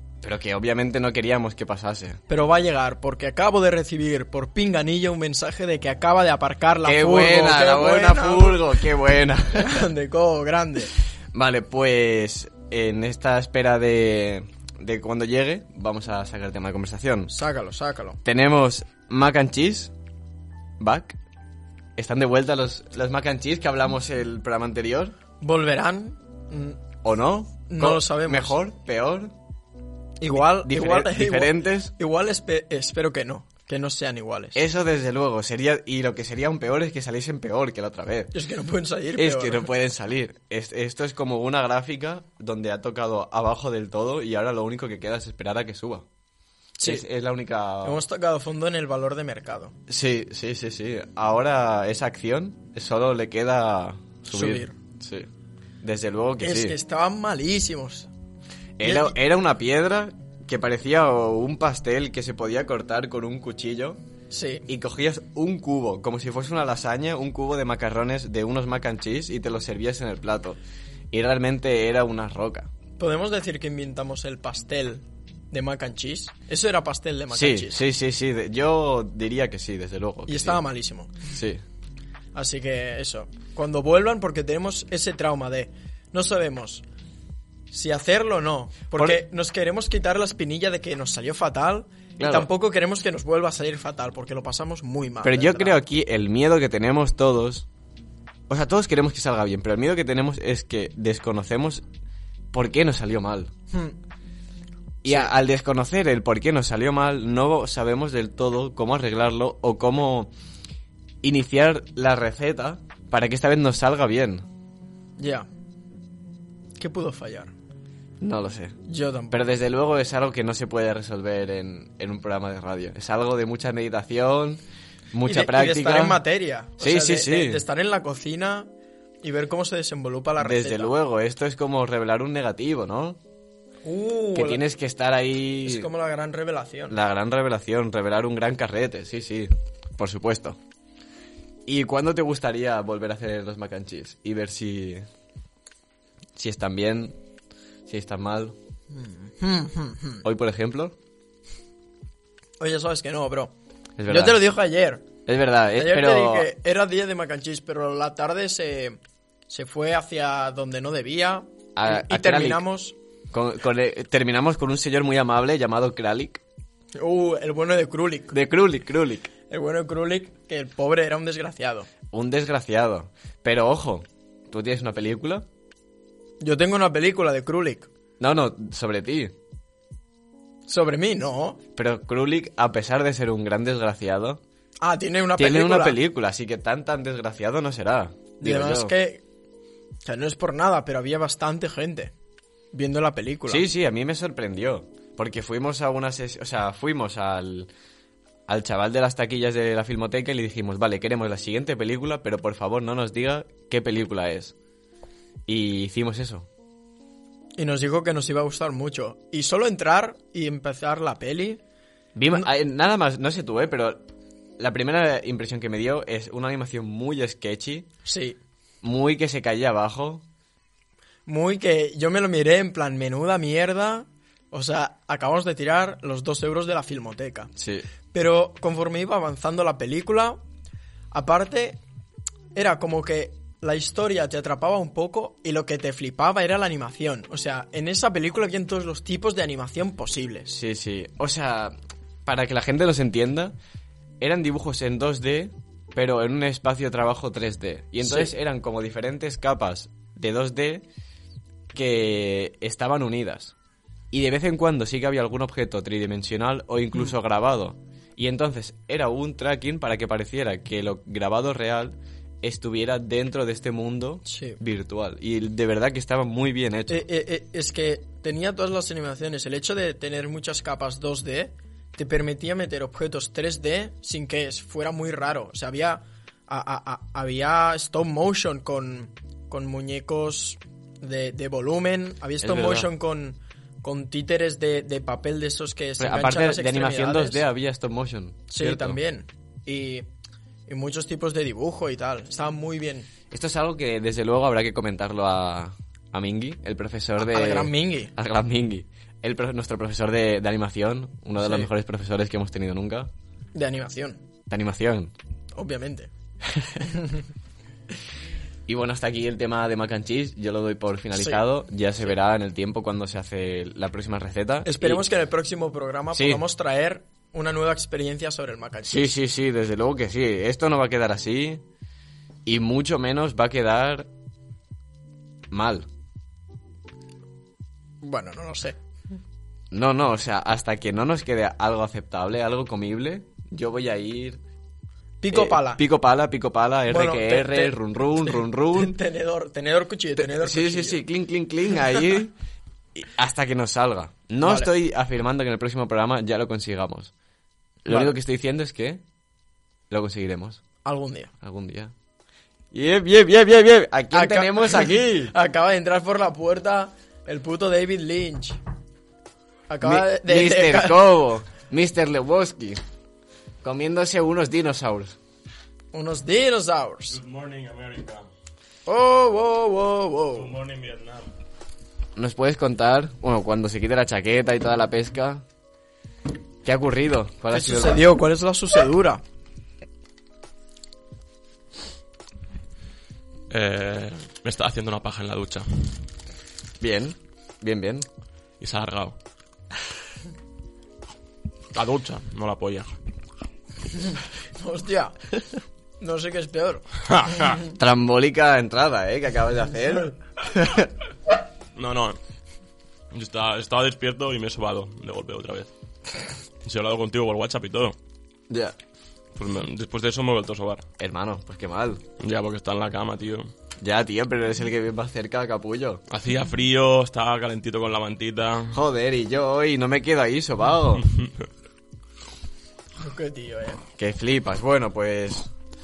pero que obviamente no queríamos que pasase. Pero va a llegar porque acabo de recibir por pinganillo un mensaje de que acaba de aparcar la ¡Qué furgo. buena, ¡Qué la buena, furgo! ¡Qué buena! Grande, Cobo, grande. vale, pues en esta espera de, de cuando llegue, vamos a sacar tema de conversación. Sácalo, sácalo. Tenemos mac and cheese, back. Están de vuelta los, los mac and cheese que hablamos el programa anterior. Volverán. mm, ¿O no? No Co- lo sabemos. ¿Mejor? ¿Peor? Igual, Difer- igual, ¿Diferentes? Igual, espe- espero que no, que no sean iguales. Eso desde luego. sería Y lo que sería un peor es que saliesen peor que la otra vez. Es que no pueden salir. Es peor. que no pueden salir. Es- esto es como una gráfica donde ha tocado abajo del todo y ahora lo único que queda es esperar a que suba. Sí. Es, es la única... Hemos tocado fondo en el valor de mercado. Sí, sí, sí, sí. Ahora esa acción solo le queda subir. Subir. Sí. Desde luego que es sí. que estaban malísimos. Era, era una piedra que parecía un pastel que se podía cortar con un cuchillo Sí. y cogías un cubo, como si fuese una lasaña, un cubo de macarrones de unos mac and cheese y te los servías en el plato. Y realmente era una roca. ¿Podemos decir que inventamos el pastel de mac and cheese? Eso era pastel de mac Sí, and cheese. sí, sí, sí. de- Yo diría que sí, desde luego. que Y estaba sí. malísimo. Sí. Así que eso. Cuando vuelvan, porque tenemos ese trauma de no sabemos si hacerlo o no. Porque nos queremos quitar la espinilla de que nos salió fatal. Claro. Y tampoco queremos que nos vuelva a salir fatal, porque lo pasamos muy mal. Pero de yo verdad. creo aquí el miedo que tenemos todos. O sea, todos queremos que salga bien, pero el miedo que tenemos es que desconocemos por qué nos salió mal. Hmm. Y a- al desconocer el por qué nos salió mal, no sabemos del todo cómo arreglarlo o cómo iniciar la receta para que esta vez nos salga bien. Ya. ¿Qué pudo fallar? No lo sé. Yo tampoco. Pero desde luego es algo que no se puede resolver en, en un programa de radio. Es algo de mucha meditación, mucha y de, y de práctica. estar en materia. O Sí, sea, sí, de- sí. De, de estar en la cocina y ver cómo se desenvolupa la receta. Desde luego, esto es como revelar un negativo, ¿no? Uh, que la- tienes que estar ahí... Es como la gran revelación. La gran revelación, revelar un gran carrete, sí, sí, por supuesto. ¿Y cuándo te gustaría volver a hacer los mac and cheese? Y ver si. si están bien, si están mal. Mm. Hoy, por ejemplo. Oye, sabes que no, bro. Es Yo verdad. te lo dije ayer. Es verdad, eh, Ayer pero. te dije, era día de mac and cheese, pero la tarde se, se fue hacia donde no debía. A- y a Kralik. terminamos. con- con- eh, terminamos con un señor muy amable llamado Kralik. Uh, el bueno de Krulik. De Krulik, Krulik. El bueno de Krulik, que el pobre era un desgraciado. Un desgraciado. Pero ojo, ¿tú tienes una película? Yo tengo una película de Krulik. No, no, sobre ti. Sobre mí, no. Pero Krulik, a pesar de ser un gran desgraciado, Ah, tiene una Tiene película. una película, así que tan tan desgraciado no será. Y digo además yo. que, que no es por nada, pero había bastante gente viendo la película. Sí, sí, a mí me sorprendió. Porque fuimos a una sesión, o sea, fuimos al, al chaval de las taquillas de la filmoteca y le dijimos, vale, queremos la siguiente película, pero por favor no nos diga qué película es. Y hicimos eso. Y nos dijo que nos iba a gustar mucho. Y solo entrar y empezar la peli. Vimos, ah, eh, nada más, no sé tú, eh, pero la primera impresión que me dio es una animación muy sketchy, Sí. muy que se caía abajo. Muy que yo me lo miré en plan, menuda mierda. O sea, acabamos de tirar los dos euros de la filmoteca. Sí. Pero conforme iba avanzando la película, aparte, era como que la historia te atrapaba un poco y lo que te flipaba era la animación. O sea, en esa película habían todos los tipos de animación posibles. Sí, sí. O sea, para que la gente los entienda, eran dibujos en 2D, pero en un espacio de trabajo 3D. Y entonces Sí. eran como diferentes capas de 2D que estaban unidas. Y de vez en cuando sí que había algún objeto tridimensional o Mm. incluso grabado. Y entonces era un tracking para que pareciera que lo grabado real estuviera dentro de este mundo Sí. virtual. Y de verdad que estaba muy bien hecho. Eh, eh, eh, es que tenía todas las animaciones. El hecho de tener muchas capas 2D te permitía meter objetos 3D sin que es- fuera muy raro. O sea, había, a- a- a- había stop motion con, con muñecos de, de volumen, había stop verdad. motion con, con títeres de, de papel de esos que se Pero enganchan aparte las de animación extremidades. 2D había stop motion. Sí, ¿cierto? también. Y, y muchos tipos de dibujo y tal. Estaba muy bien. Esto es algo que desde luego habrá que comentarlo a, a Mingy, el profesor de... Al gran Mingy. Al gran Mingy. El pro- nuestro profesor de, de animación, uno de los Sí. mejores profesores que hemos tenido nunca. De animación, De animación. obviamente. Y bueno, hasta aquí el tema de mac and cheese. Yo lo doy por finalizado. Ya se verá en el tiempo cuando se hace la próxima receta. Esperemos Y- que en el próximo programa Sí. podamos traer una nueva experiencia sobre el mac and Sí, cheese. sí, sí, desde luego que sí. Esto no va a quedar así. Y mucho menos va a quedar... Mal. Bueno, no lo sé. Eh, No, no, o sea, hasta que no nos quede algo aceptable, algo comible, yo voy a ir... Pico eh, pala. Pico pala, pico pala, Bueno, te- RQR, te- run run, run run. Tenedor, tenedor cuchillo, tenedor Sí, sí, cuchillo. sí, clink, clink, clink, ahí. y Hasta que nos salga. No Vale. estoy afirmando que en el próximo programa ya lo consigamos. Lo Vale. único que estoy diciendo es que lo conseguiremos Algún día. algún día. Bien, bien, bien, bien, bien. ¿A quién Acá- tenemos aquí? Acaba de entrar por la puerta el puto David Lynch. Acaba de, de- de- Mr. Cobo, Mr. Lebowski, comiéndose unos dinosaurios. unos dinosaurs. Good morning, America. Oh, wow, wow, wow. Good morning, Vietnam. ¿Nos puedes contar, bueno, cuando se quite la chaqueta y toda la pesca, qué ha ocurrido? ¿Cuál ha ¿Qué sido el- sucedió? ¿Cuál es la sucedura? Eh, me estaba haciendo una paja en la ducha Bien, bien, bien. y se ha alargado. La ducha, no la polla. Hostia. No sé qué es peor. Trambólica entrada, ¿eh? Que acabas de hacer. no, no. Yo estaba, estaba despierto y me he sobado de golpe otra vez. Si he hablado contigo por WhatsApp y todo. ya. Pues me- después de eso me he vuelto a sobar. Hermano, pues qué mal. Ya, porque está en la cama, tío. Ya, tío, pero eres el que vive más cerca, capullo. Hacía frío, estaba calentito con la mantita. Joder, y yo hoy no me quedo ahí, sobago. Qué tío, eh. que flipas. Bueno, pues...